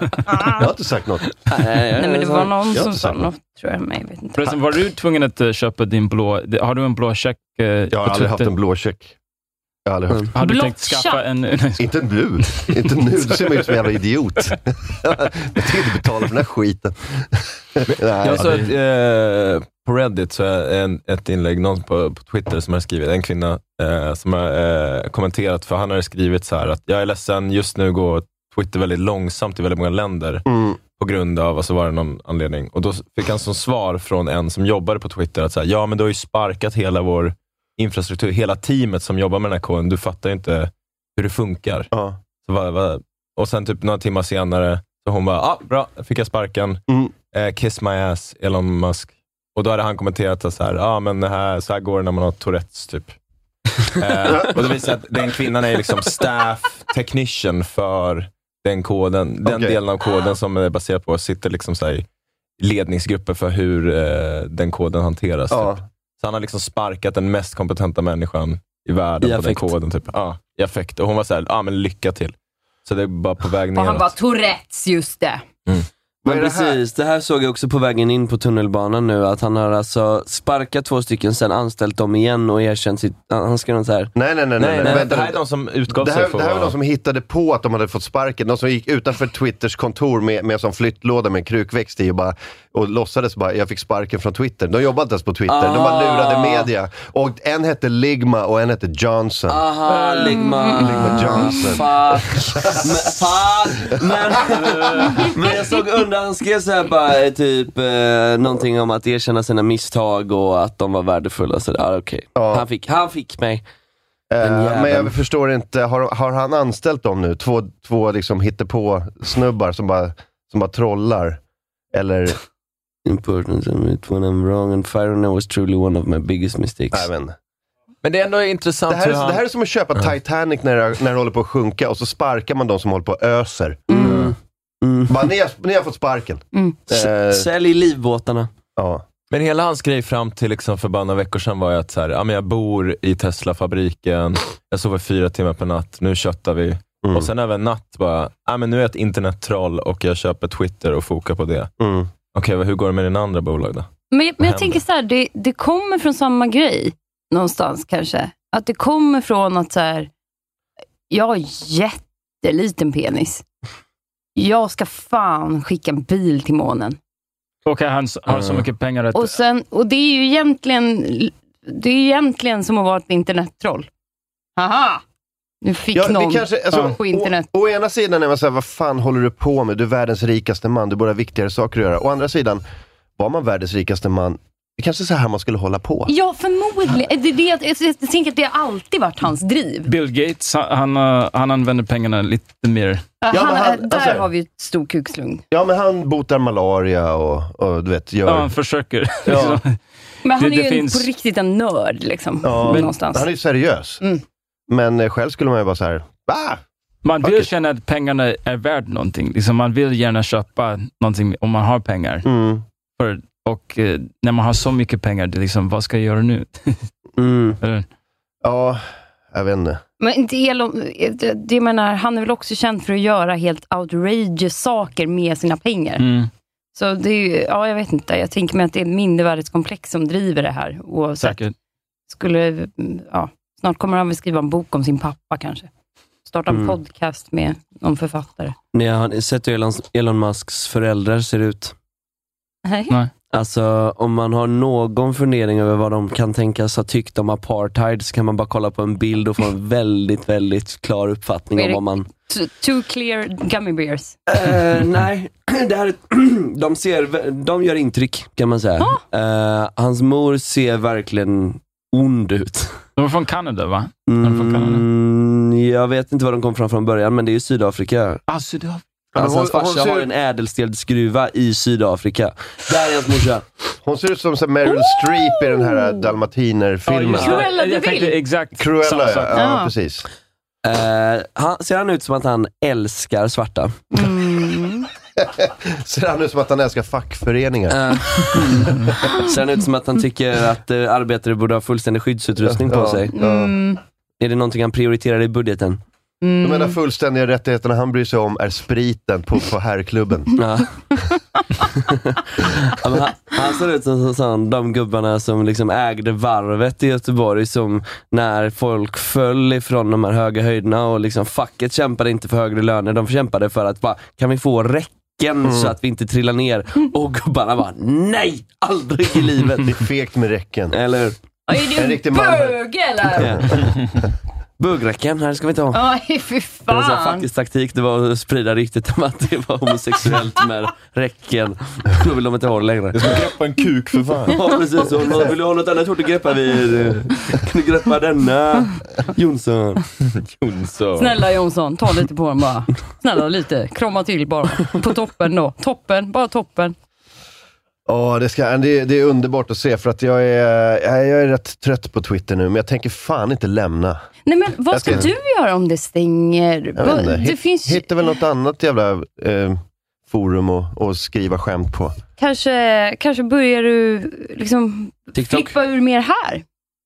Jag har inte sagt något. Nej, men det var någon Jag har som inte sa sagt något. något, tror jag. Men jag vet inte. Förresten, var du tvungen att eh, köpa din blå... det- Har du en blå check? eh, Jag har på aldrig haft Twitter? en blå check. Jag har aldrig haft. Har du Blå tänkt skaffa check. en... Nej, Inte nu. Inte nu. Du ser mig ut som en jävla idiot. Jag tänker inte betala för den här skiten. Nej. Jag såg ett, eh, på Reddit så är en, ett inlägg, någon på, på Twitter som har skrivit, en kvinna eh, som har eh, kommenterat, för han har skrivit så här att jag är ledsen, just nu går Twitter väldigt långsamt i väldigt många länder. Mm. på grund av, alltså var det någon anledning. Och Då fick han som svar från en som jobbade på Twitter att så här, ja men du har ju sparkat hela vår infrastruktur, hela teamet som jobbar med den här koden. Du fattar ju inte hur det funkar. Så va, va. Och sen typ några timmar senare, så hon bara, ah, bra, fick jag sparken. Mm. Eh, kiss my ass, Elon Musk. Och då hade han kommenterat att så här, ah, men det här, så här går det när man har Tourettes typ. eh, och det visar att den kvinnan är liksom staff technician för den koden. Den Okej. delen av koden som är baserad på sitter liksom så här i ledningsgrupper för hur eh, den koden hanteras. Ja. Typ. Så han har liksom sparkat den mest kompetenta människan i världen I på den affekt. koden. Typ. Ja, I affekt. Och hon var så här, ah, men lycka till. Så det är bara på väg Och han bara, neråt. Tourettes, just det. Men precis, det här såg jag också på vägen in på tunnelbanan nu, att han har alltså sparkat två stycken, sen anställt dem igen och erkänt sitt... Han skrev något så här. Nej, nej, nej. nej, nej. Vänta Det här är lite. de som utgav det sig här, för det här var att de som hittade på att de hade fått sparken. De som gick utanför Twitters kontor med, med som flyttlåda med en krukväxt i och, bara, och låtsades bara, jag fick sparken från Twitter. De jobbade inte ens på Twitter, de bara Ah. lurade media. Och en hette Ligma och en hette Johnson. Ah. Aha, Ligma. Äh, Ligma Johnson. Fuck. Men, fuck. Men, men jag såg under, han skrev så här bara, eh, typ eh, någonting om att erkänna sina misstag och att de var värdefulla. Så där, ah, okej. han, fick, han fick mig. Den Eh, Men jäveln. jag förstår inte, har, har han anställt dem nu? Två, två liksom hittepå-snubbar som bara, som bara trollar? Eller? Importance of it when I'm wrong and firing was truly one of my biggest mistakes. Nej, men. Men det är ändå intressant Det här, är, hur han... det här är som att köpa Titanic när det, när det håller på att sjunka och så sparkar man de som håller på att öser. Bara, ni, har, ni har fått sparken. Mm. Mm. Eh. Mm. S- Sälj livbåtarna. Ja. Men hela hans grej fram till liksom för bara några veckor sedan var ju att så här, ja, men jag bor i Tesla-fabriken, jag sover fyra timmar per natt, nu köttar vi. mm. Och sen över en natt bara, ja, men nu är jag ett internettroll och jag köper Twitter och fokar på det. Mm. Okej, vad- hur går det med dina andra bolag då? Men, men händer? jag tänker så här, det, det kommer från samma grej någonstans kanske. Att det kommer från att så här, jag har jätteliten penis. Jag ska fan skicka en bil till månen. Och han s- har Mm. så mycket pengar att... Och, sen, och det är ju egentligen, det är ju egentligen som att vara ett internettroll. Haha! Nu fick Ja, någon det kanske, alltså, på internet. Å, å ena sidan är man såhär, vad fan håller du på med? Du är världens rikaste man, du borde ha viktigare saker att göra. Å andra sidan, var man världens rikaste man, det kanske är så här man skulle hålla på. Ja, förmodligen. Det, är det, jag, jag, jag tänker att det har alltid varit hans driv. Bill Gates, han, han, eh, han använder pengarna lite mer. men han, han- där alltså- har vi ju ett stor kukslugn. Ja, men han botar malaria och, och du vet, gör... Ja, han försöker. Ja. Men han Det- är det ju en, finns- på riktigt en nörd liksom. Ja, men någonstans. Mm. han är ju seriös. Men eh, själv skulle man ju vara så här, va? Man vill känna att pengarna är värd någonting. Liksom man vill gärna köpa någonting om man har pengar. Mm. För, och eh, när man har så mycket pengar, det är liksom, vad ska jag göra nu? Mm. Eller- Ja, jag vet inte. Men inte Elon, det, det jag menar, han är väl också känd för att göra helt outrageous saker med sina pengar. Mm. Så det är ju, ja jag vet inte, jag tänker mig att det är ett mindervärdeskomplex som driver det här. Oavsett. Säkert. Skulle, mm, ja, snart kommer han väl skriva en bok om sin pappa kanske. Starta en Mm. podcast med någon författare. Ni har sett hur Elon, Elon Musks föräldrar ser ut. Nej. Nej. Alltså om man har någon fundering över vad de kan tänkas ha tyckt om apartheid så kan man bara kolla på en bild och få en väldigt, väldigt klar uppfattning om vad man... T- Two clear gummy bears. Eh, nej, det här, är- de, ser, vä- de gör intryck kan man säga. Ah! Eh, hans mor ser verkligen ond ut. De var från Kanada, va? De är från Kanada. Mm, jag vet inte var de kom från från början men det är ju Sydafrika. Ah, Sydafrika. Alltså, hans hon- hon farsa ser- har en ädelstensgruva i Sydafrika. Där är hans morsa. Hon ser ut som så här Meryl Streep i den här dalmatiner-filmen. just det. Cruella de jag tänkte Vil. exakt samma Cruella, sak. ja. ja Ja. precis. Eh, han, ser han ut som att han älskar svarta? Mm, Ser han ut som att han älskar fackföreningar? Eh, ser han ut som att han tycker att eh, arbetare borde ha fullständig skyddsutrustning på Ja, sig? ja. Mm. mm, Är det någonting han prioriterar i budgeten? De enda fullständiga rättigheterna han bryr sig om är spriten på, på herrklubben. Ja. ja, men han, han ser ut som, som, som de gubbarna som liksom ägde varvet i Göteborg som när folk föll ifrån de här höga höjderna och liksom facket kämpade inte för högre löner, de kämpade för att bara, kan vi få räcken så att vi inte trillar ner? Och gubbarna bara, nej! Aldrig i livet! Det är fegt med räcken. Eller hur? Är En du riktig en man. bög eller? Bugräcken, här ska vi ta. Aj, fy Det var så här fan. faktiskt taktik, det var att sprida ryktet om att det var homosexuellt med räcken. Då vill de inte ha det längre. Jag ska greppa en kuk för fan. Ja precis, och någon vill du ha något annat hårt att greppa vid? Kan du greppa denna? Jonsson. Jonsson. Snälla Jonsson, ta lite på den bara. Snälla lite, krama till bara. På toppen då. Toppen, bara toppen. Ja, det, ska, det, är- det är underbart att se för att jag är, jag jag är rätt trött på Twitter nu, men jag tänker fan inte lämna. Nej men vad Jag ska ska- du göra om det stänger? Vad- Jag vet inte. Det Hitt, finns ju Hittar väl något annat jävla eh, forum och, och skriva skämt på. kanske, kanske börjar du liksom flippa ur mer här.